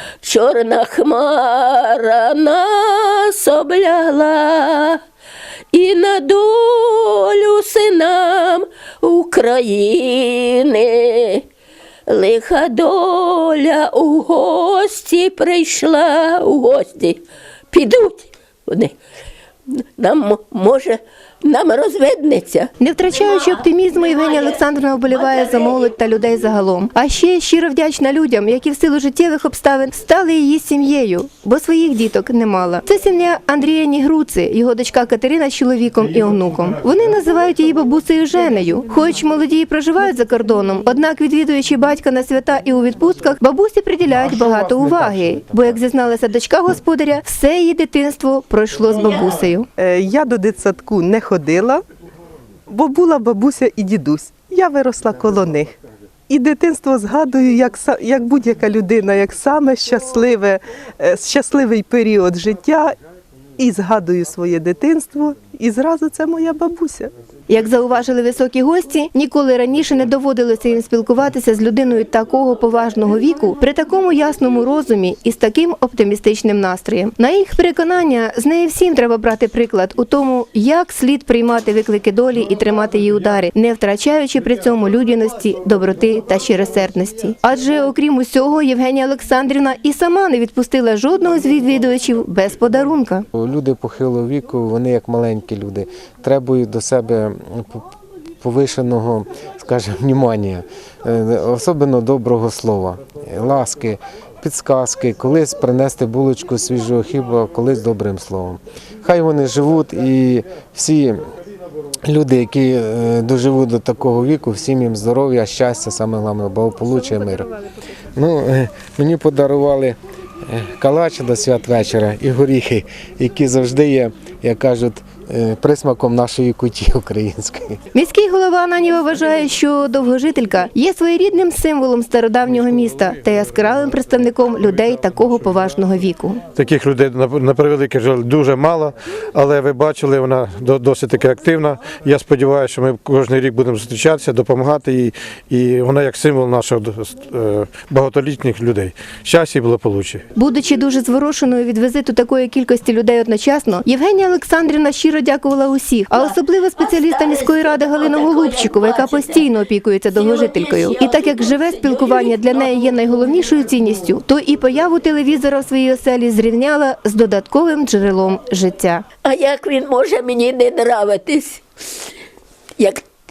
чорна хмара нас облягла, і на долю синам України. Лиха доля у гості прийшла, у гості. Підуть вони. Нам може, нам розвиднеться. Не втрачаючи оптимізму, Євгенія Олександрівна вболіває за молодь та людей загалом. А ще щиро вдячна людям, які в силу життєвих обставин стали її сім'єю, бо своїх діток не мала. Це сім'я Андрія Нігруци, його дочка Катерина з чоловіком і онуком. Вони називають її бабусею Женею. Хоч молоді і проживають за кордоном, однак відвідуючи батька на свята і у відпустках, бабусі приділяють багато уваги. Бо, як зізналася дочка господаря, все її дитинство пройшло з бабусею. Е, Я до дитсадку не ходила, бо була бабуся і дідусь. Я виросла коло них. І дитинство згадую, як, як будь-яка людина, як саме щасливе, е, щасливий період життя. І згадую своє дитинство, і зразу це моя бабуся. Як зауважили високі гості, ніколи раніше не доводилося їм спілкуватися з людиною такого поважного віку при такому ясному розумі і з таким оптимістичним настроєм. На їх переконання, з неї всім треба брати приклад у тому, як слід приймати виклики долі і тримати її удари, не втрачаючи при цьому людяності, доброти та щиросердності. Адже, окрім усього, Євгенія Олександрівна і сама не відпустила жодного з відвідувачів без подарунка. Люди похилого віку, вони як маленькі люди, требують до себе повишеного, скажімо, внимання, е, особливо доброго слова, ласки, підсказки, колись принести булочку свіжого хліба, колись добрим словом. Хай вони живуть і всі люди, які е, доживуть до такого віку, всім їм здоров'я, щастя, саме головне, благополуччя, мир. Ну, е, мені подарували калач до святвечора і горіхи, які завжди є, як кажуть, присмаком нашої куті української. Міський голова Ананіва вважає, що довгожителька є своєрідним символом стародавнього міста та яскравим представником людей такого поважного віку. Таких людей на, превеликий жаль дуже мало, але ви бачили, вона досить таки активна. Я сподіваюся, що ми кожен рік будемо зустрічатися, допомагати їй. І вона як символ наших е, багатолітніх людей. Щастя і благополуччя. Будучи дуже зворушеною від візиту такої кількості людей одночасно, Євгенія Олександрівна щиро дякувала усіх, а особливо спеціаліста міської ради Галину Голубчикову, яка постійно опікується довгожителькою. І так як живе спілкування для неї є найголовнішою цінністю, то і появу телевізора в своїй оселі зрівняла з додатковим джерелом життя. А як він може мені не нравитись? Як,